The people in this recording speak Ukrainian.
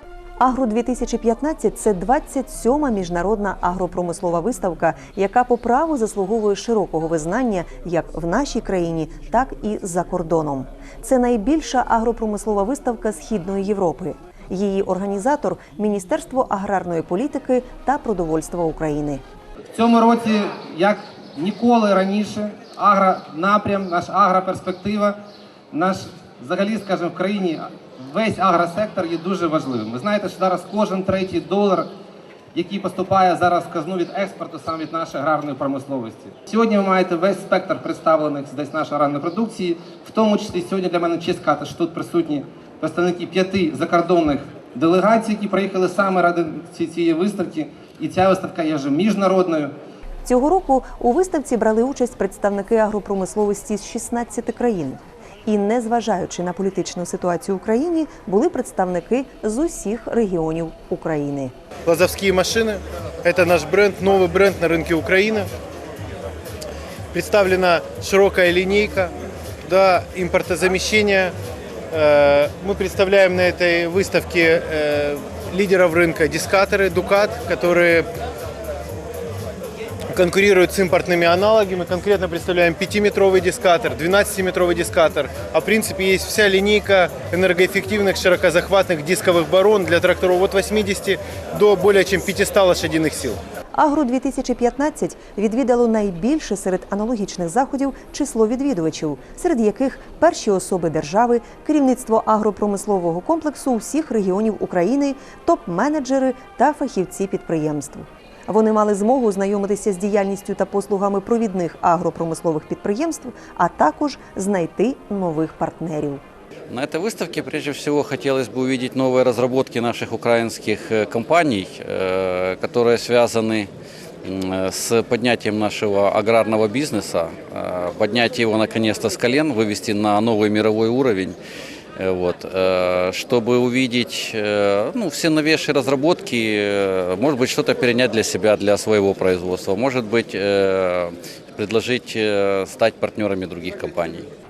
Агро 2015 – це 27-ма міжнародна агропромислова виставка, яка по праву заслуговує широкого визнання як в нашій країні, так і за кордоном. Це найбільша агропромислова виставка Східної Європи. Її організатор Міністерство аграрної політики та продовольства України. В цьому році, як ніколи раніше, агронапрям, наш агроперспектива, наш взагалі, скажімо, в країні весь агросектор є дуже важливим. Ви знаєте, що зараз кожен третій долар, який поступає зараз в казну від експорту, саме від нашої аграрної промисловості. Сьогодні ви маєте весь спектр представлених десь нашої аграрної продукції, в тому числі сьогодні для мене честь сказати, що тут присутні представники п'яти закордонних делегацій, які приїхали саме ради цієї виставки, і ця виставка є вже міжнародною. Цього року у виставці брали участь представники агропромисловості з 16 країн. І, незважаючи на політичну ситуацію в Україні, були представники з усіх регіонів України. Лазовські машини це наш бренд, новий бренд на ринку України. Представлена широка лінійка до імпортозаміщення Э, мы представляем на этой выставке э, лидеров рынка дискаторы Дукат, которые конкурируют с импортными аналогами. Конкретно представляем 5-метровый дискатор, 12-метровый дискатор. А в принципе есть вся линейка энергоэффективных широкозахватных дисковых барон для тракторов от 80 до более чем 500 лошадиных сил. Агро 2015 відвідало найбільше серед аналогічних заходів число відвідувачів, серед яких перші особи держави, керівництво агропромислового комплексу усіх регіонів України, топ-менеджери та фахівці підприємств. Вони мали змогу знайомитися з діяльністю та послугами провідних агропромислових підприємств, а також знайти нових партнерів. На этой выставке прежде всего хотелось бы увидеть новые разработки наших украинских э, компаний, э, которые связаны м, с поднятием нашего аграрного бизнеса, э, поднять его наконец-то с колен, вывести на новый мировой уровень. Э, Вот, э, чтобы увидеть э, ну, все новейшие разработки, э, может быть, что-то перенять для себя, для своего производства, может быть, э, предложить э, стать партнерами других компаний.